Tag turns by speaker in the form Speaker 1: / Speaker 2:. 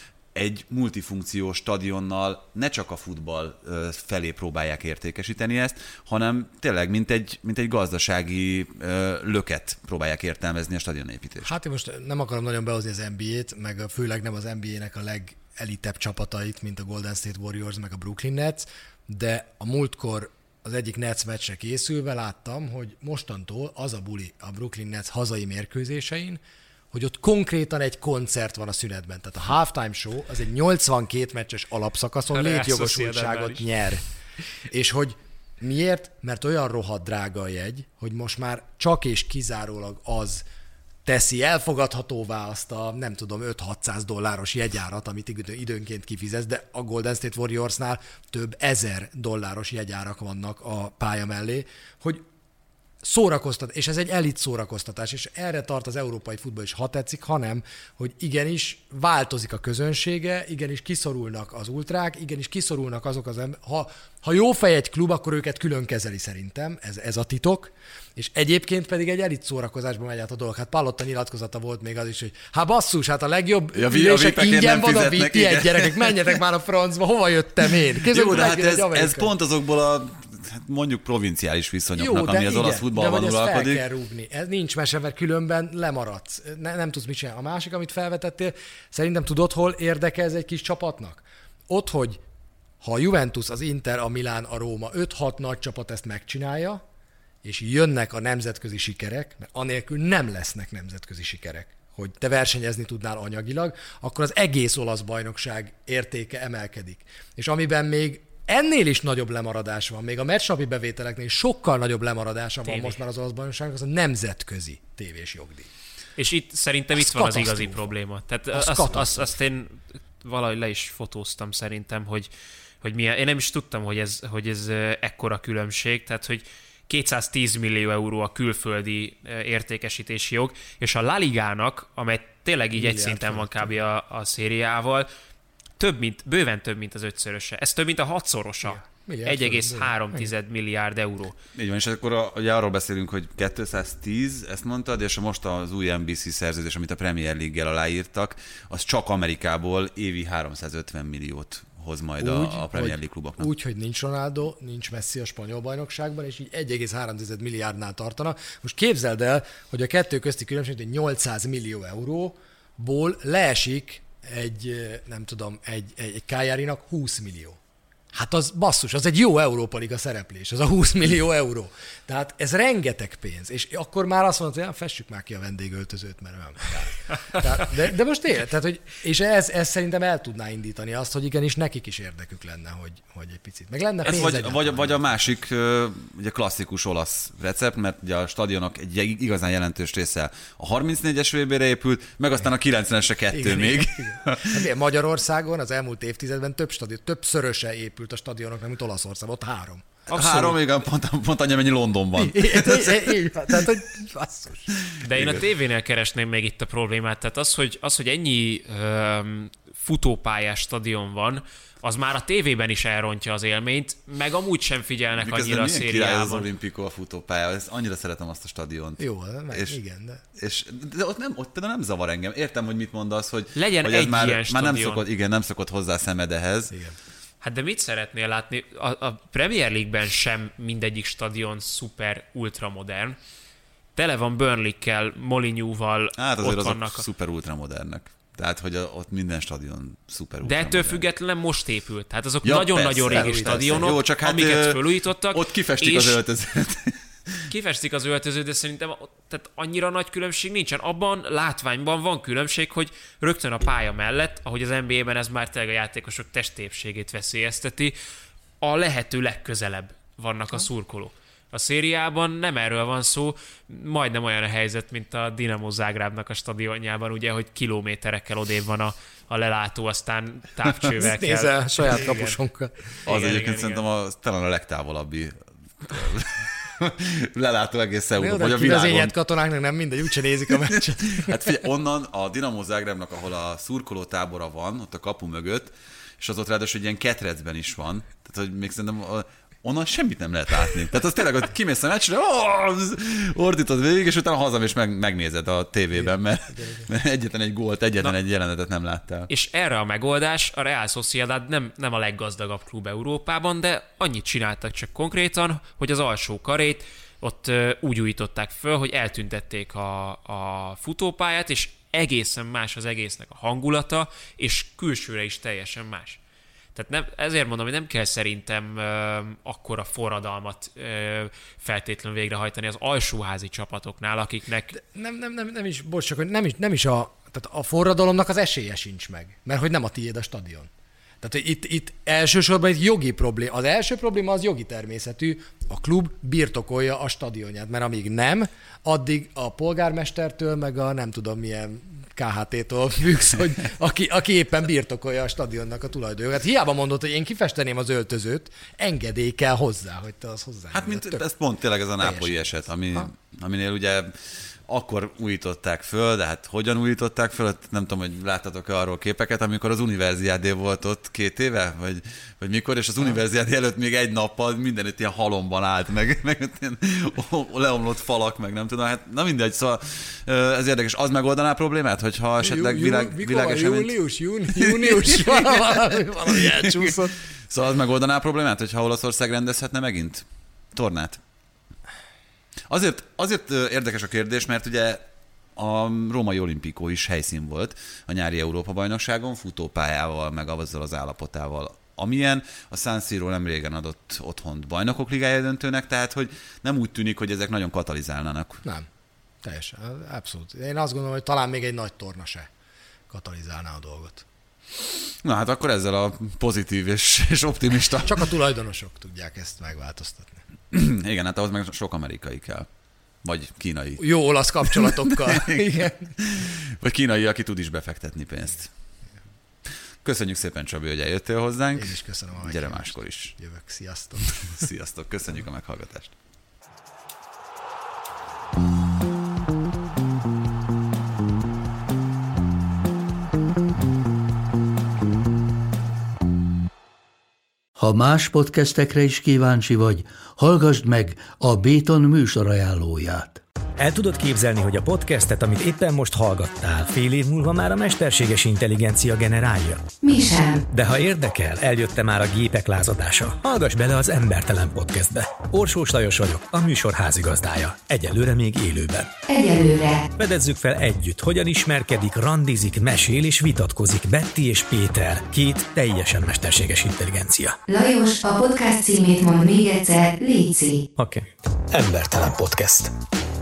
Speaker 1: egy multifunkciós stadionnal ne csak a futball felé próbálják értékesíteni ezt, hanem tényleg mint egy, mint egy gazdasági löket próbálják értelmezni a stadionépítést.
Speaker 2: Hát én most nem akarom nagyon behozni az NBA-t, meg főleg nem az NBA-nek a legelitebb csapatait, mint a Golden State Warriors, meg a Brooklyn Nets, de a múltkor az egyik Nets meccsre készülve láttam, hogy mostantól az a buli a Brooklyn Nets hazai mérkőzésein, hogy ott konkrétan egy koncert van a szünetben. Tehát a halftime show az egy 82 meccses alapszakaszon létjogosultságot nyer. És hogy miért? Mert olyan rohadt drága a jegy, hogy most már csak és kizárólag az teszi elfogadhatóvá azt a, nem tudom, 5-600 dolláros jegyárat, amit idő- időnként kifizetsz, de a Golden State Warriorsnál több ezer dolláros jegyárak vannak a pálya mellé, hogy szórakoztat, és ez egy elit szórakoztatás, és erre tart az európai futball is, ha tetszik, hanem, hogy igenis változik a közönsége, igenis kiszorulnak az ultrák, igenis kiszorulnak azok az emberek. Ha, ha jó fej egy klub, akkor őket külön kezeli szerintem, ez, ez a titok, és egyébként pedig egy elit szórakozásba megy át a dolog. Hát Pallotta nyilatkozata volt még az is, hogy hát basszus, hát a legjobb
Speaker 1: Ja,
Speaker 2: ülések ingyen van a VIP
Speaker 1: igen.
Speaker 2: gyerekek, menjetek már a francba, hova jöttem én? Képzeljük,
Speaker 1: Jó, de hát
Speaker 2: egy
Speaker 1: ez, ez pont azokból a mondjuk provinciális viszonyoknak, ami az
Speaker 2: igen,
Speaker 1: olasz
Speaker 2: de
Speaker 1: futballban
Speaker 2: hogy ezt fel
Speaker 1: uralkodik.
Speaker 2: kell rúgni. Ez nincs mese, mert különben lemaradsz. Ne, nem tudsz mit csinálni. A másik, amit felvetettél, szerintem tudod, hol érdeke ez egy kis csapatnak? Ott, hogy ha a Juventus, az Inter, a Milán, a Róma, 5-6 nagy csapat ezt megcsinálja, és jönnek a nemzetközi sikerek, mert anélkül nem lesznek nemzetközi sikerek, hogy te versenyezni tudnál anyagilag, akkor az egész olasz bajnokság értéke emelkedik. És amiben még ennél is nagyobb lemaradás van, még a meccsnapi bevételeknél sokkal nagyobb lemaradása van most már az olasz bajnokságnak, az a nemzetközi tévés jogdíj.
Speaker 3: És itt szerintem
Speaker 2: Az
Speaker 3: itt van az igazi probléma. Tehát
Speaker 2: Az
Speaker 3: azt, azt, azt én valahogy le is fotóztam szerintem, hogy, hogy milyen, én nem is tudtam, hogy ez, hogy ez ekkora különbség, tehát hogy 210 millió euró a külföldi értékesítési jog, és a La Ligának, amely tényleg így egy szinten van kb. a, a szériával, több mint, bőven több, mint az ötszöröse. Ez több, mint a hatszorosa.
Speaker 2: Fölött,
Speaker 3: 1,3 milliárd euró.
Speaker 1: Így van, és akkor a, ugye arról beszélünk, hogy 210, ezt mondtad, és most az új NBC szerződés, amit a Premier League-gel aláírtak, az csak Amerikából évi 350 milliót hoz majd a, a Premier League kluboknak.
Speaker 2: Úgy, hogy nincs Ronaldo, nincs Messi a spanyol bajnokságban, és így 1,3 milliárdnál tartana. Most képzeld el, hogy a kettő közti különbség, hogy 800 millió euróból leesik egy, nem tudom, egy, egy, egy Kájárinak 20 millió. Hát az basszus, az egy jó Európa Liga szereplés, az a 20 millió euró. Tehát ez rengeteg pénz, és akkor már azt mondod, hogy "Ja, fessük már ki a vendégöltözőt, mert olyan. Tehát, de, de most tényleg, tehát, hogy, és ez, ez szerintem el tudná indítani azt, hogy igenis nekik is érdekük lenne, hogy, hogy egy picit. Meg lenne
Speaker 1: Ez
Speaker 2: pénz
Speaker 1: vagy,
Speaker 2: egyáltalán.
Speaker 1: vagy, vagy a másik ugye klasszikus olasz recept, mert ugye a stadionok egy igazán jelentős része a 34-es VB-re épült, meg aztán a 90-esre kettő
Speaker 2: Igen,
Speaker 1: még.
Speaker 2: Igen, igen. Hát Magyarországon az elmúlt évtizedben több stadion, többszöröse épült a stadionoknak, mint Olaszországban, ott három.
Speaker 1: Abszolút. Három, igen, pont, pont annyi, mennyi Londonban.
Speaker 2: Így, van, tehát, hogy basszus.
Speaker 3: De én a tévénél keresném még itt a problémát. Tehát az, hogy, az, hogy ennyi um, futópályás stadion van, az már a tévében is elrontja az élményt, meg amúgy sem figyelnek
Speaker 1: Miközben
Speaker 3: annyira a
Speaker 1: király az
Speaker 3: szériában.
Speaker 1: Olimpico a futópálya, ezt annyira szeretem azt a stadiont.
Speaker 2: Jó, meg,
Speaker 1: És-
Speaker 2: igen, de...
Speaker 1: És, de ott, nem, ott például nem zavar engem. Értem, hogy mit mondasz, hogy,
Speaker 3: Legyen
Speaker 1: hogy ez
Speaker 3: egy
Speaker 1: már, már nem szokott, igen, nem szokott hozzá szemed ehhez.
Speaker 2: Igen.
Speaker 3: Hát de mit szeretnél látni? A, a Premier League-ben sem mindegyik stadion szuper ultramodern. Tele van Burnley-kel, Molineux-val,
Speaker 1: Hát azért
Speaker 3: ott
Speaker 1: azok
Speaker 3: vannak. A...
Speaker 1: szuper ultramodernek. Tehát, hogy a, ott minden stadion szuper
Speaker 3: De ettől
Speaker 1: ultramodern.
Speaker 3: függetlenül most épült. Tehát azok
Speaker 1: Ja,
Speaker 3: nagyon-nagyon
Speaker 1: persze,
Speaker 3: régi
Speaker 1: persze.
Speaker 3: stadionok,
Speaker 1: Jó, csak hát,
Speaker 3: amiket
Speaker 1: ö,
Speaker 3: felújítottak.
Speaker 1: Ott kifestik
Speaker 3: és
Speaker 1: az öltözőt.
Speaker 3: Kifestik az öltöző, de szerintem tehát annyira nagy különbség nincsen. Abban látványban van különbség, hogy rögtön a pálya mellett, ahogy az NBA-ben ez már tényleg a játékosok testépségét veszélyezteti, a lehető legközelebb vannak a szurkolók. A szériában nem erről van szó, majdnem olyan a helyzet, mint a Dinamo Zágrábnak a stadionjában, ugye, hogy kilométerekkel odébb van a, a lelátó, aztán távcsővel kell.
Speaker 2: Nézzel a saját
Speaker 3: Igen.
Speaker 2: kapusunkkal.
Speaker 1: Az
Speaker 3: Igen,
Speaker 1: egyébként
Speaker 3: igen,
Speaker 1: szerintem a, talán a legtávolabbi lelátó egész Európa, vagy a világon.
Speaker 2: kivezényelt katonáknak nem mindegy, úgyse nézik a meccset.
Speaker 1: Hát figyelj, onnan a Dinamo Zágrábnak, ahol a szurkoló tábora van, ott a kapu mögött, és az ott ráadásul egy ilyen ketrecben is van, tehát hogy még szerintem onnan semmit nem lehet látni. Tehát az tényleg, hogy kimész a meccsre, ordítod végig, és utána hazam és meg, megnézed a tévében, mert, mert egyetlen egy gólt, egyetlen Na, egy jelenetet nem láttál.
Speaker 3: És erre a megoldás a Real Sociedad nem, nem a leggazdagabb klub Európában, de annyit csináltak csak konkrétan, hogy az alsó karét ott úgy újították föl, hogy eltüntették a, a futópályát, és egészen más az egésznek a hangulata, és külsőre is teljesen más. Tehát nem, ezért mondom, hogy nem kell szerintem ö, akkora forradalmat ö, feltétlenül végrehajtani az alsóházi csapatoknál, akiknek... De
Speaker 2: nem, nem, nem, nem is, bocs, csak nem is, nem is a, tehát a forradalomnak az esélye sincs meg, mert hogy nem a tiéd a stadion. Tehát itt, itt elsősorban egy jogi probléma. Az első probléma az jogi természetű. A klub birtokolja a stadionját, mert amíg nem, addig a polgármestertől, meg a nem tudom milyen KHT-tól függsz, hogy aki, aki éppen birtokolja a stadionnak a tulajdonjogát. Hiába mondott, hogy én kifesteném az öltözőt, engedély kell hozzá, hogy te az hozzá.
Speaker 1: Hát mint tök, ez pont tényleg ez a nápolyi eset, ami, aminél ugye akkor újították föl, de hát hogyan újították föl, hát nem tudom, hogy láttatok-e arról képeket, amikor az Universiádé volt ott két éve, vagy, vagy mikor, és az Universiádé előtt még egy nappal minden itt ilyen halomban állt, meg, meg ilyen leomlott falak, meg nem tudom, hát na mindegy, szóval ez érdekes. Az megoldaná a problémát, hogyha esetleg világ, világeseményt...
Speaker 2: Július, júni, június, valami, valami elcsúszott.
Speaker 1: Szóval az megoldaná a problémát, hogyha Olaszország rendezhetne megint tornát? Azért, azért érdekes a kérdés, mert ugye a római olimpikó is helyszín volt a nyári Európa-bajnokságon, futópályával, meg azzal az állapotával, amilyen. A San Siro nem régen adott otthont bajnokok ligája döntőnek, tehát hogy nem úgy tűnik, hogy ezek nagyon katalizálnának.
Speaker 2: Nem, teljesen, abszolút. Én azt gondolom, hogy talán még egy nagy torna se katalizálná a dolgot.
Speaker 1: Na hát akkor ezzel a pozitív és, és optimista...
Speaker 2: Csak a tulajdonosok tudják ezt megváltoztatni.
Speaker 1: Igen, hát ahhoz meg sok amerikai kell. Vagy kínai.
Speaker 2: Jó olasz kapcsolatokkal. Igen.
Speaker 1: Vagy kínai, aki tud is befektetni pénzt. Köszönjük szépen, Csabi, hogy eljöttél hozzánk.
Speaker 2: Én is köszönöm a
Speaker 1: Gyere máskor is.
Speaker 2: Jövök. Sziasztok.
Speaker 1: Sziasztok. Köszönjük a meghallgatást.
Speaker 4: Ha más podcastekre is kíváncsi vagy, hallgassd meg a Béton műsor ajánlóját.
Speaker 5: El tudod képzelni, hogy a podcastet, amit éppen most hallgattál, fél év múlva már a mesterséges intelligencia generálja?
Speaker 6: Mi sem.
Speaker 5: De ha érdekel, eljött már a gépek lázadása. Hallgass bele az Embertelen podcastbe. Orsós Lajos vagyok, a műsor házigazdája. Egyelőre még élőben.
Speaker 6: Egyelőre.
Speaker 5: Fedezzük fel együtt, hogyan ismerkedik, randizik, mesél és vitatkozik Betty és Péter, két teljesen mesterséges intelligencia.
Speaker 6: Lajos, a podcast címét mond még egyszer, Léci.
Speaker 5: Oké. Okay. Embertelen podcast.